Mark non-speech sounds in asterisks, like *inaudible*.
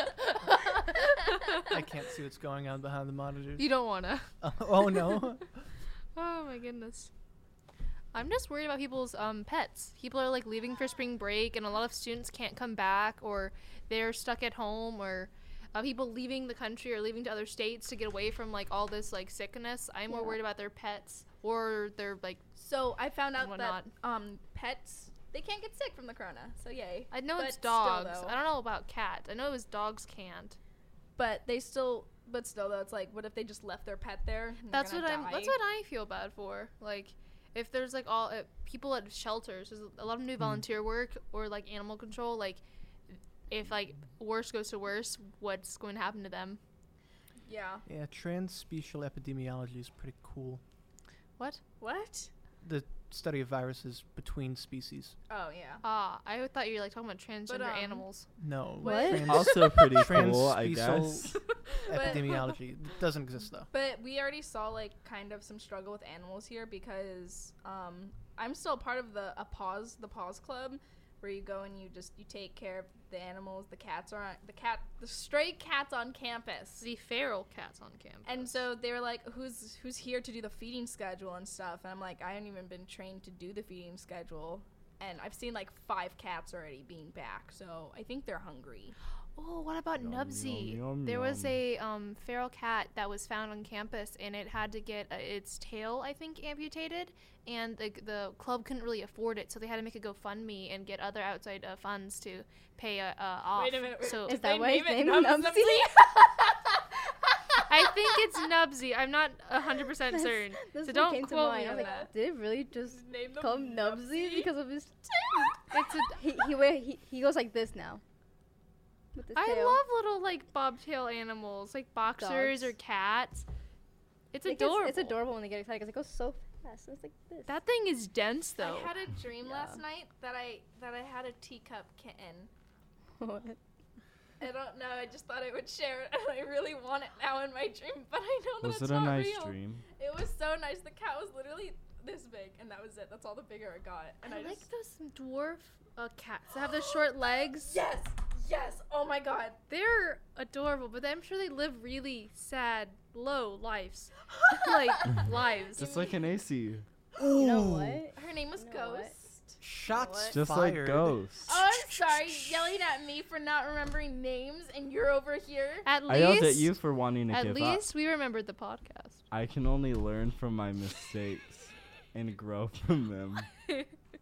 I can't see what's going on behind *laughs* Oh, the monitor. You don't wanna. oh no. Oh my goodness. I'm just worried about people's um, pets. People are like leaving for spring break, and a lot of students can't come back, or they're stuck at home, or uh, people leaving the country or leaving to other states to get away from like all this like sickness. I'm more Yeah. worried about their pets or their like. So I found And out that whatnot. um pets they can't get sick from the corona. So yay. I know But it's still, dogs. though. I don't know about cats. I know it was dogs can't. But they still. But still, though, it's like, what if they just left their pet there? and they're That's what gonna I'm. That's die? what I feel bad for. Like, if there's like all uh, people at shelters, there's a lot of new volunteer work or like animal control. Like, if like worse goes to worse, what's going to happen to them? Yeah. *laughs* Yeah, transspecial epidemiology is pretty cool. What? What? The study of viruses between species. Oh yeah. Ah, I thought you were like talking about transgender um, animals. No. What? *laughs* Trans- Also pretty Trans- cool, I special- guess. But- epidemiology It doesn't exist though. But we already saw like kind of some struggle with animals here because um, I'm still part of the a pause the pause club where you go and you just you take care of the animals. The cats are on the cat the stray cats on campus. The feral cats on campus. And so they were like, "Who's who's here to do the feeding schedule and stuff?" And I'm like, "I haven't even been trained to do the feeding schedule." And I've seen like five cats already being back, so I think they're hungry. Oh, what about Yum, Nubsy? yum, yum, there was yum. a um, feral cat that was found on campus, and it had to get uh, its tail, I think, amputated, and the, the club couldn't really afford it, so they had to make a GoFundMe and get other outside uh, funds to pay uh, uh, off. Wait a minute, wait, So Is If that they why his name it name Nubsy? Nubsy? *laughs* *laughs* I think it's Nubsy. I'm not hundred percent That's- certain. That's So what don't came to quote me mind. I on was like, that. did it really just Name them call him Nubsy because of his *laughs* tail? It's a- he, he, wear, he he goes like this now. With his I tail. love little like bobtail animals, like boxers or Dogs. cats. It's Like, adorable. It's, it's adorable when they get excited because it goes so fast. It's like *laughs* this. That thing is dense though. I had a dream Yeah. last night that I that I had a teacup kitten. I don't know. I just thought I would share it, *laughs* and I really want it now in my dream, *laughs* *laughs* but I know that Was it's it a not nice real. dream? It was so nice. The cat was literally this big, and that was it. That's all the bigger it got. And I, I like just those dwarf uh, cats that have the short *gasps* legs. yes, yes. Oh my god. They're adorable, but I'm sure they live really sad, low lives. like, *laughs* lives. Just like an AC. you know what? *laughs* Her name was You know what? Ghost. Shots What? Just like fired. ghosts. Oh, I'm sorry, yelling at me for not remembering names, and you're over here. At I least, yelled at you for wanting to at give least we remembered the podcast. up. I can only learn from my mistakes and grow from *laughs* them.